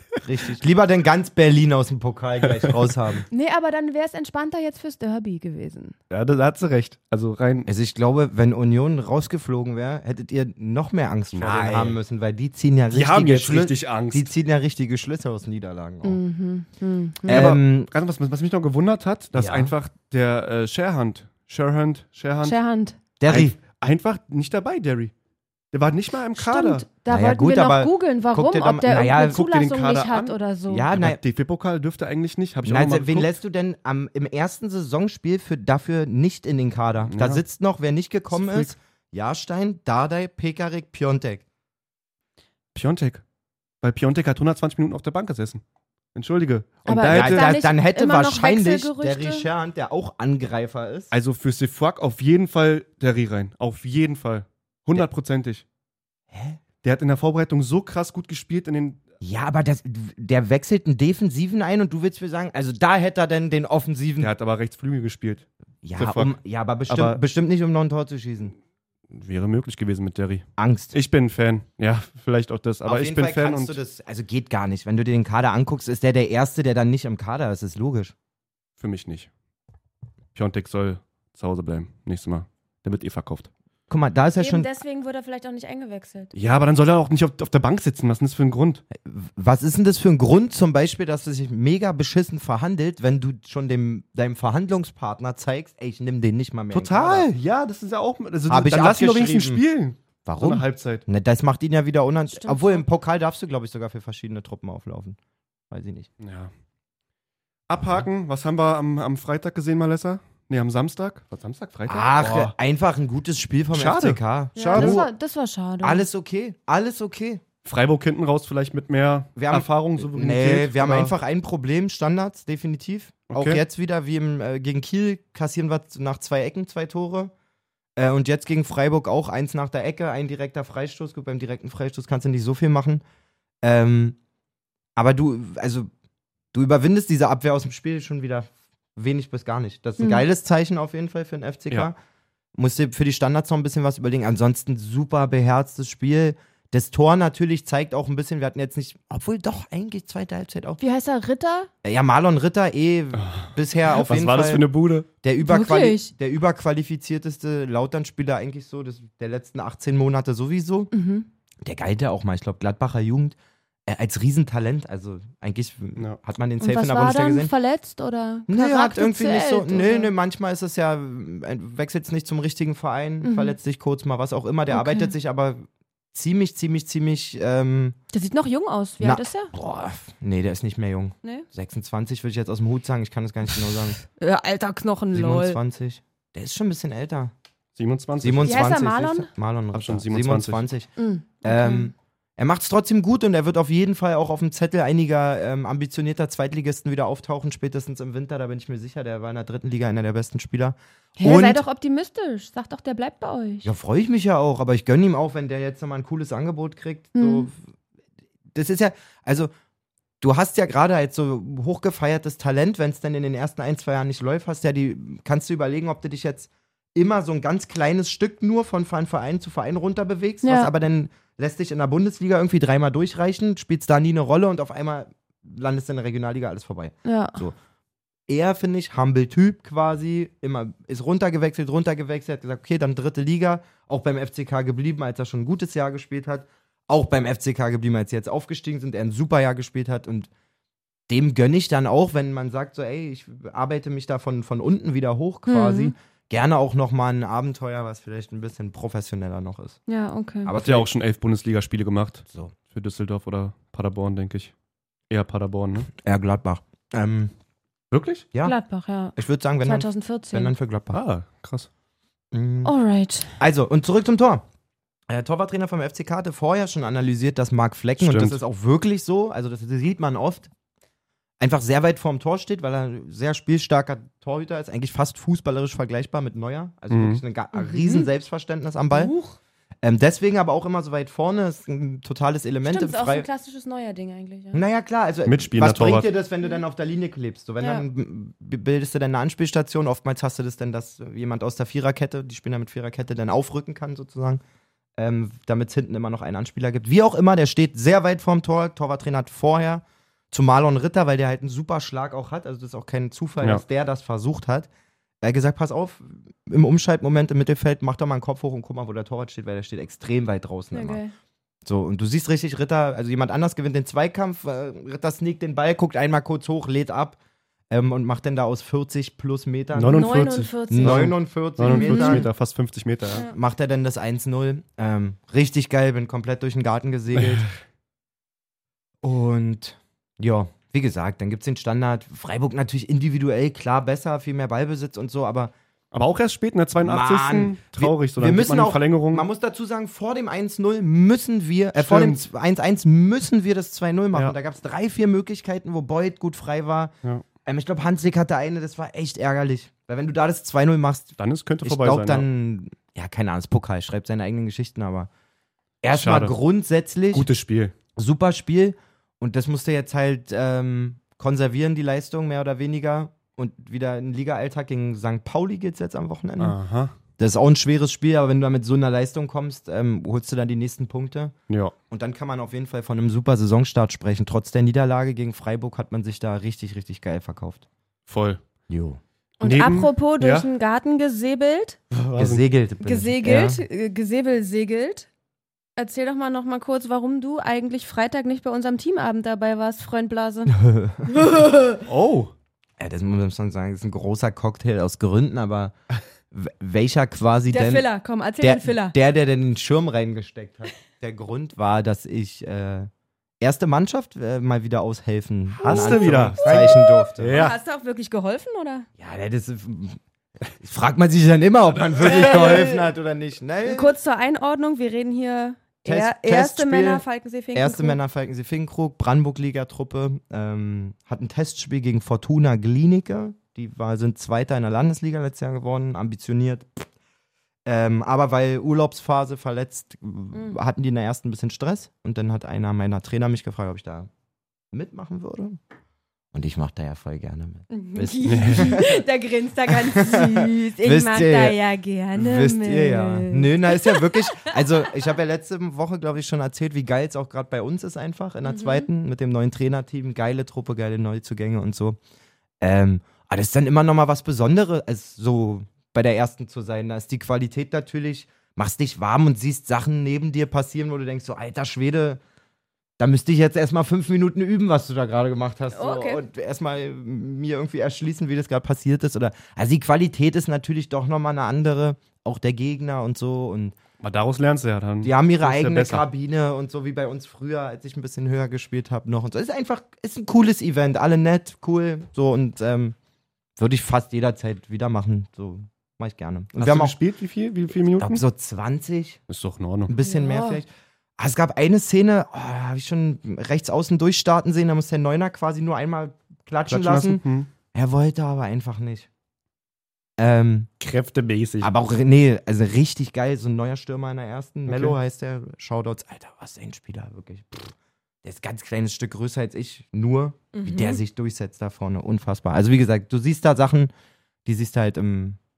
Richtig. Lieber denn ganz Berlin aus dem Pokal gleich raushaben. Nee, aber dann wäre es entspannter jetzt fürs Derby gewesen. Ja, da, da hat sie recht. Also rein. Also ich glaube, wenn Union rausgeflogen wäre, hättet ihr noch mehr Angst vor Nein. denen haben müssen, weil die ziehen ja richtige Schlü- Angst. Die ziehen ja richtige Schlüsse aus Niederlagen. Auch. Mhm. Mhm. Ja, aber Ähm, ganz was, was mich noch gewundert hat, dass Ja. einfach der äh, Sherhand, Sherhand, Sherhand, Scherhand. Derry, ein, einfach nicht dabei, Derry. Der war nicht mal im Kader. Stimmt, da Naja, wollten gut, wir aber noch googeln, warum, guck dir doch ob mal- der naja, irgendeine guck dir den Zulassung Kader nicht hat an. oder so. Ja, Aber naja. DFB-Pokal dürfte eigentlich nicht. Hab ich auch Ah, nein, noch wen mal geguckt. lässt du denn am, im ersten Saisonspiel für dafür nicht in den Kader? Da Ja. sitzt noch, wer nicht gekommen Das ist ist, Jahrstein, Dardai, Pekarik, Piontek. Piontek. Weil Piontek hat 120 Minuten auf der Bank gesessen. Entschuldige. Und Aber da Ja, Ja, hätte, Äh, da da, nicht dann hätte immer noch wahrscheinlich der Wechselgerüchte? Richard, der auch Angreifer ist. also für Sefuak auf jeden Fall der Reh rein. Auf jeden Fall. Hundertprozentig. Hä? Der hat in der Vorbereitung so krass gut gespielt in den. Ja, aber das, der wechselt einen Defensiven ein und du willst mir sagen, also da hätte er denn den Offensiven. Der hat aber rechtsflügel gespielt. ja, Sofort. um, ja aber, bestimmt, Aber- bestimmt nicht, um noch ein Tor zu schießen. Wäre möglich gewesen mit Derry. Angst. Ich bin Fan. Ja, vielleicht auch das. Aber Auf ich jeden bin Fall Fan kannst und. du das, also geht gar nicht. Wenn du dir den Kader anguckst, ist der der Erste, der dann nicht im Kader ist. Ist logisch. Für mich nicht. Piontek soll zu Hause bleiben. Nächstes Mal. Der wird eh verkauft. Guck mal, da ist ja Eben schon, deswegen wurde er vielleicht auch nicht eingewechselt. Ja, aber dann soll er auch nicht auf, auf der Bank sitzen. Was ist denn das für ein Grund? was ist denn das für ein Grund zum Beispiel, dass es sich mega beschissen verhandelt, wenn du schon dem, deinem Verhandlungspartner zeigst, ey, ich nimm den nicht mal mehr. in den Kader. Ja, das ist ja auch. Also, Hab ich abgeschrieben. spielen. So Warum? eine Halbzeit. Na, das macht ihn ja wieder unanständig. Stimmt. Obwohl, im Pokal darfst du, glaube ich, sogar für verschiedene Truppen auflaufen. Weiß ich nicht. Ja. Abhaken. Was haben wir am, am Freitag gesehen, Malessa? Nee, am Samstag. Was, Samstag? Freitag? Ach, Boah. einfach ein gutes Spiel vom Schade. FCK. Ja, Schade. Das, war, das war schade. Alles okay, alles okay. Freiburg hinten raus, vielleicht mit mehr Wir haben- Erfahrung, Souveränität. Nee, wir haben aber- einfach ein Problem, Standards, definitiv. Auch Okay. jetzt wieder, wie im, äh, gegen Kiel, kassieren wir nach zwei Ecken zwei Tore. Äh, und jetzt gegen Freiburg auch eins nach der Ecke, ein direkter Freistoß. Gut, beim direkten Freistoß kannst du nicht so viel machen. Ähm, aber du, also, du überwindest diese Abwehr aus dem Spiel schon wieder wenig bis gar nicht. Das ist ein Mhm. geiles Zeichen auf jeden Fall für den FCK. Ja. Musst dir für die Standards noch ein bisschen was überlegen. Ansonsten super beherztes Spiel. Das Tor natürlich zeigt auch ein bisschen, wir hatten jetzt nicht, obwohl doch eigentlich zweite Halbzeit auch. Wie heißt er? Ritter? Ja, Marlon Ritter eh bisher auf Was jeden war das Fall für eine Bude? der, überquali Wirklich? der überqualifizierteste Lautern-Spieler eigentlich so, des, der letzten 18 Monate sowieso. Mhm. Der galt ja auch mal, ich glaube, Gladbacher Jugend äh, als Riesentalent. Also eigentlich Ja. hat man den Und Safe in was der war Bundesliga dann? gesehen. Verletzt oder? Nee, hat Charakter irgendwie nicht so. zählt, Nee, oder? nee, manchmal ist es ja, wechselt es nicht zum richtigen Verein, Mhm. verletzt sich kurz mal, was auch immer. Der Okay. arbeitet sich aber ziemlich, ziemlich, ziemlich. Ähm, Der sieht noch jung aus. Wie Na- alt ist er? boah, nee, der ist nicht mehr jung. Nee. 26 würde ich jetzt aus dem Hut sagen, ich kann es gar nicht genau sagen. Ja, alter Knochen, lol. 27. Der ist schon ein bisschen älter. 27. 27. Wie heißt er, Marlon? siehst du? Marlon Hab schon Ritter. 27. Mhm. Okay. Ähm, er macht es trotzdem gut und er wird auf jeden Fall auch auf dem Zettel einiger ähm, ambitionierter Zweitligisten wieder auftauchen, spätestens im Winter, da bin ich mir sicher. Der war in der dritten Liga einer der besten Spieler. Hä, sei und- doch optimistisch. Sag doch, der bleibt bei euch. Ja, freue ich mich ja auch, aber ich gönne ihm auch, wenn der jetzt nochmal ein cooles Angebot kriegt. So, Mhm. das ist ja, also, du hast ja gerade als so hochgefeiertes Talent, wenn es dann in den ersten ein, zwei Jahren nicht läuft, hast ja die, kannst du überlegen, ob du dich jetzt immer so ein ganz kleines Stück nur von Verein, Verein zu Verein runter bewegst, Ja. was aber dann lässt dich in der Bundesliga irgendwie dreimal durchreichen, spielst da nie eine Rolle und auf einmal landest du in der Regionalliga alles vorbei Ja. er, finde ich, humble Typ quasi, immer ist runtergewechselt, runtergewechselt, hat gesagt, okay, dann dritte Liga, auch beim FCK geblieben, als er schon ein gutes Jahr gespielt hat, auch beim FCK geblieben, als sie jetzt aufgestiegen sind, er ein super Jahr gespielt hat und dem gönne ich dann auch, wenn man sagt so, ey, ich arbeite mich da von, von unten wieder hoch quasi, Mhm. gerne auch nochmal ein Abenteuer, was vielleicht ein bisschen professioneller noch ist. Ja, okay. Aber Hat ja auch schon elf Bundesligaspiele gemacht. so, Für Düsseldorf oder Paderborn, denke ich. Eher Paderborn, ne? eher Gladbach. Ähm, Wirklich? ja. Gladbach, ja. ich würde sagen, wenn dann, 2014. wenn dann für Gladbach. Ah, krass. Mhm. Alright. Also, und zurück zum Tor. Der Torwarttrainer vom FCK hatte vorher schon analysiert, dass Marc Flecken, und Stimmt. das ist auch wirklich so, also das sieht man oft, einfach sehr weit vorm Tor steht, weil er ein sehr spielstarker Torhüter ist, eigentlich fast fußballerisch vergleichbar mit Neuer. Also Mhm. wirklich ein ga- ein riesen Selbstverständnis am Ball. Huch. Ähm, deswegen aber auch immer so weit vorne, ist ein totales Element Stimmt, im ist auch so Frei. ein klassisches Neuer-Ding eigentlich. Ja. Naja, klar, also Mitspielender was bringt Torwart. dir das, wenn du dann auf der Linie klebst? So, wenn Ja. dann b- bildest du dann eine Anspielstation, oftmals hast du das dann, dass jemand aus der Viererkette, die Spieler mit Viererkette, dann aufrücken kann sozusagen, ähm, damit es hinten immer noch einen Anspieler gibt. Wie auch immer, der steht sehr weit vorm Tor, Torwarttrainer hat vorher zu Marlon Ritter, weil der halt einen super Schlag auch hat, also das ist auch kein Zufall, Ja. dass der das versucht hat. Er hat gesagt, pass auf, im Umschaltmoment im Mittelfeld, mach doch mal einen Kopf hoch und guck mal, wo der Torwart steht, weil der steht extrem weit draußen Ja, immer. geil. So, und du siehst richtig, Ritter, also jemand anders gewinnt den Zweikampf, äh, Ritter sneakt den Ball, guckt einmal kurz hoch, lädt ab ähm, und macht dann da aus 40 plus Metern, 49. 49, 49 Metern, Meter, fast 50 Meter. Ja. macht er dann das 1-0. Ähm, richtig geil, bin komplett durch den Garten gesegelt. und ja, wie gesagt, dann gibt es den Standard. Freiburg natürlich individuell klar besser, viel mehr Ballbesitz und so, aber Aber auch erst spät in der 82. Mann, Traurig, so wir, wir sieht müssen man eine auch, Verlängerung. Man muss dazu sagen, vor dem 1-0 müssen wir, äh, vor dem 1-1 müssen wir das 2-0 machen. Ja. Da gab es drei, vier Möglichkeiten, wo Boyd gut frei war. Ja. Ähm, ich glaube, Hanslik hatte eine, das war echt ärgerlich. Weil wenn du da das 2-0 machst, dann ist, könnte ich vorbei glaube sein. ja. dann, ja, keine Ahnung, das Pokal schreibt seine eigenen Geschichten, aber erstmal Schade. grundsätzlich Gutes Spiel. super Spiel und das musste jetzt halt ähm, konservieren, die Leistung mehr oder weniger. Und wieder in den Liga-Alltag gegen St. Pauli geht es jetzt am Wochenende. Aha. Das ist auch ein schweres Spiel, aber wenn du da mit so einer Leistung kommst, ähm, holst du dann die nächsten Punkte. Ja. Und dann kann man auf jeden Fall von einem super Saisonstart sprechen. Trotz der Niederlage gegen Freiburg hat man sich da richtig, richtig geil verkauft. Voll. Jo. Und Neben- apropos durch ja. den Garten gesäbelt, Gesegelt. bin ich. gesegelt, Ja. äh, gesäbelsegelt. Erzähl doch mal noch mal kurz, warum du eigentlich Freitag nicht bei unserem Teamabend dabei warst, Freund Blase. Oh. Ja, das muss man schon sagen, das ist ein großer Cocktail aus Gründen, aber w- welcher quasi Der denn. Filler, komm, erzähl der, den Filler. der, der denn den Schirm reingesteckt hat. Der Grund war, dass ich äh, erste Mannschaft äh, mal wieder aushelfen. Hast in du wieder. Anführungszeichen durfte. Und Ja. Hast du auch wirklich geholfen, oder? Ja, das ist- fragt man sich dann immer, ob man wirklich geholfen hat oder nicht. Ne? Kurz zur Einordnung, wir reden hier Test- er, erste Testspiel. Männer, Falkensee, Finken. Erste Männer Falkensee Finkenkrug, Brandenburg-Liga-Truppe, ähm, hat ein Testspiel gegen Fortuna Glienicke. Die war, sind Zweiter in der Landesliga letztes Jahr geworden, ambitioniert. Ähm, aber weil Urlaubsphase verletzt, w- hatten die in der ersten ein bisschen Stress. Und dann hat einer meiner Trainer mich gefragt, ob ich da mitmachen würde. Und ich mache da ja voll gerne mit. Wisst- da grinst er ganz süß. Ich Wisst mag ihr ja. da ja gerne Wisst mit. ihr ja. Nö, na ist ja wirklich, also ich habe ja letzte Woche, glaube ich, schon erzählt, wie geil es auch gerade bei uns ist einfach in der zweiten mit dem neuen Trainerteam. Geile Truppe, geile Neuzugänge und so. Ähm, aber das ist dann immer nochmal was Besonderes, als so bei der ersten zu sein. Da ist die Qualität natürlich, machst dich warm und siehst Sachen neben dir passieren, wo du denkst, so alter Schwede, da müsste ich jetzt erstmal fünf Minuten üben, was du da gerade gemacht hast. So. Oh, okay. Und erstmal mir irgendwie erschließen, wie das gerade passiert ist. Oder also die Qualität ist natürlich doch nochmal eine andere, auch der Gegner und so. Und Aber daraus lernst du ja dann. die haben ihre Das ist ja eigene besser. Kabine und so wie bei uns früher, als ich ein bisschen höher gespielt habe, noch und so. Ist einfach, ist ein cooles Event, alle nett, cool, so und ähm, würde ich fast jederzeit wieder machen. So mache ich gerne. Und Hast wir haben du auch, gespielt, wie viel? Wie viele ich Minuten? glaube so 20, Ist doch in ein Ordnung. bisschen Ja. mehr vielleicht. Ah, es gab eine Szene, oh, da habe ich schon rechts außen durchstarten sehen, da muss der Neuner quasi nur einmal klatschen, lassen. Hm. Er wollte aber einfach nicht. Ähm, Kräftemäßig. aber auch, nee, also richtig geil, so ein neuer Stürmer in der ersten. Mello heißt der, Shoutouts. Alter, was ein Spieler, wirklich. Pff. Der ist ein ganz kleines Stück größer als ich, nur wie Mhm. der sich durchsetzt da vorne, unfassbar. Also wie gesagt, du siehst da Sachen, die siehst du halt im,